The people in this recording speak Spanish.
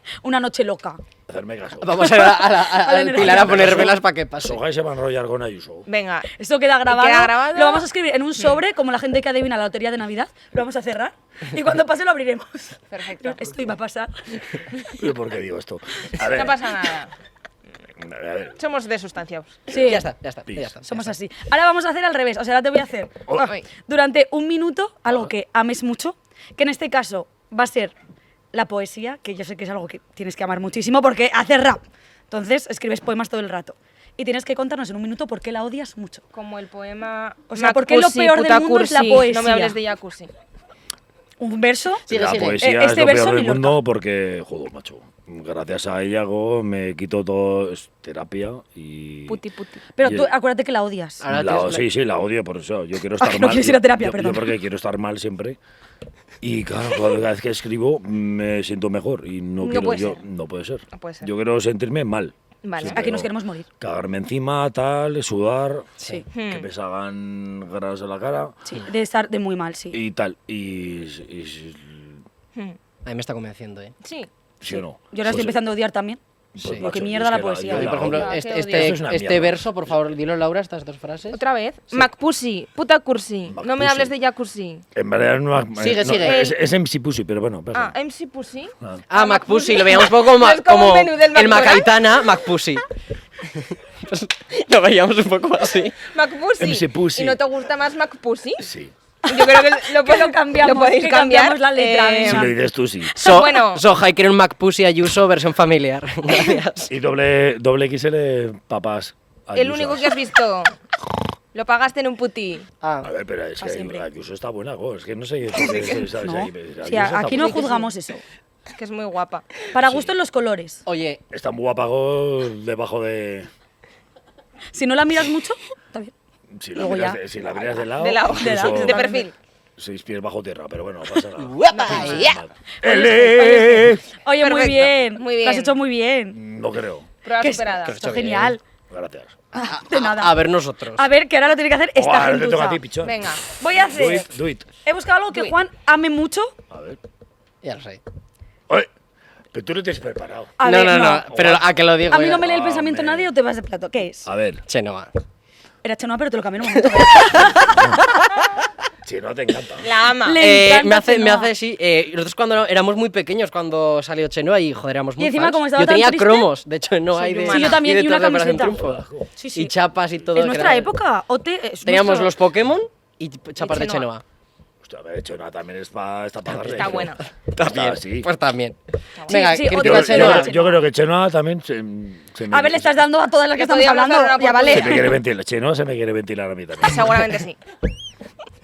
Una noche loca. Hacerme caso. Vamos a ir a, a la- a- A la al energía. Pilar a poner velas para que pase. Sogai se va a enrollar con Ayuso. Venga. Esto queda grabado. Queda grabado. Lo vamos a escribir en un sobre, como la gente que adivina la lotería de Navidad. Lo vamos a cerrar. Y cuando pase lo abriremos. Perfecto. Esto iba a pasar. Pero ¿Por qué digo esto? A ver, No pasa nada. a ver, Somos de sustanciados. Sí, Ya está, ya está. Ya está. Somos así. Ahora vamos a hacer al revés. O sea, ahora te voy a hacer Oh. ah, durante un minuto algo que ames mucho, que en este caso va a ser la poesía, que yo sé que es algo que tienes que amar muchísimo porque haces rap. Entonces escribes poemas todo el rato. Y tienes que contarnos en un minuto por qué la odias mucho. Como el poema. O sea, ¿por qué lo Jacuzzi, peor del puta mundo es la cursi? poesía? No me hables de jacuzzi. Un verso. Sigue, la sigue. poesía Eh, este es lo verso peor del ni Lorca. mundo porque, joder, macho, gracias a ella go, me quito todo es terapia y... Puti, puti. Pero y tú el- acuérdate que la odias. Ahora la- tienes la- sí, sí, la odio por eso. Yo quiero Ah, estar que no mal. quieres ir a terapia, yo, yo perdón. porque quiero estar mal siempre. Y claro, cada vez que escribo me siento mejor y no, No quiero puede yo- ser. No puede ser. No puede ser. Yo quiero sentirme mal. Vale. Siempre, Aquí nos ¿no? queremos morir. Cagarme encima, tal, sudar, Sí. Hmm. que me salgan granos en la cara Sí, de estar de muy mal, sí. Mm. y tal. Y, y- sí A mí me está convenciendo, ¿eh? Sí. o no. Yo ahora estoy Pues, empezando a odiar también. pues, Sí. Porque macho, mierda es la que poesía. yo A mí, la por ejemplo, odio. qué este, odio. este, Eso es una este mierda. verso, por favor, dilo, Laura, estas dos frases. Otra vez. Macpussy, puta cursi. No me Macpussy. hables de jacuzzi. En realidad no, Sigue, no, sigue. Es, es MC Pussy, pero bueno, Ah, pasa. MC Pussy. Ah. Ah, MacPussy, lo veíamos un poco como, Es como un como menú del el McDonald's. Macaitana, MacPussy. Pues lo veíamos un poco así. Macpussy. MC Pussy. ¿Y no te gusta más Macpussy? eh. Sí. Yo creo que lo, lo cambiamos, lo podéis que cambiar. cambiamos la letra, Eh, Si venga. lo dices tú, sí. So, Bueno. Soja y quiere un MacPussy Ayuso versión familiar. Gracias. Y doble, doble XL, papás. el Ayuso. único que has visto. Lo pagaste en un puti. A Ah, ver, pero es Pa' que siempre. Ayuso, está buena, go. Es que no sé qué sabes ¿no? ahí, pero O Ayuso sea, está aquí no buena. juzgamos eso. Que es muy guapa. Para gusto en los colores. oye, Está muy guapa, go, debajo de... Si no la miras mucho, está bien. Si la, Luego miras, ya. de, si la miras de lado, De lado, de, incluso lado, de perfil. Seis pies bajo tierra, pero bueno, no pasa nada. guapa. No, ya. ¡Ele! Oye, muy Perfecto, bien. muy Lo has bien. hecho muy bien. No creo. Prueba Que- superada. que está Está bien. genial. Gracias. De nada. A ver nosotros. A ver, que ahora lo tiene que hacer esta Ahora te toca gentuza. a ti, pichón. Venga. Voy a Do hacer. it, do it. He buscado algo Do que it. Juan ame mucho. A ver. Ya lo sé. Oye, que tú no te has preparado. A no, ver, no, no, pero a que lo digo. A mí ya. no me lee el Ah, pensamiento hombre. nadie o te vas de plato. ¿Qué es? A ver, Chenoa. Era Chenoa, pero te lo cambié en un momento. si no te encanta. La ama. Le- Eh, encanta me hace, me Chenoa. hace, sí. eh, nosotros cuando éramos muy pequeños, cuando salió Chenoa y joder, éramos Y muy encima, fans. como estaba Yo tan tenía triste- cromos de Chenoa Sí, y de. yo Humana. también, y de una Torres Brazo en camiseta. Triunfo. Sí, sí. Y chapas y todo. Es que nuestra era- época. O te- es Teníamos nuestro- los Pokémon y chapas Y de Chenoa. Chenoa. Hostia, me he hecho nada, también es para esta para darle. Está buena. Está, Ah, sí. Pues también. Sí, Venga, sí, ¿qué otra Yo, tira Chenoa. yo- Chenoa? yo creo que Chenoa también se, se me... A ver, le estás dando a todas las que Le estamos podíamos hablando. dar una Ya Se me vale. quiere ventilar. Chenoa se me quiere ventilar a mí también. Seguramente sí.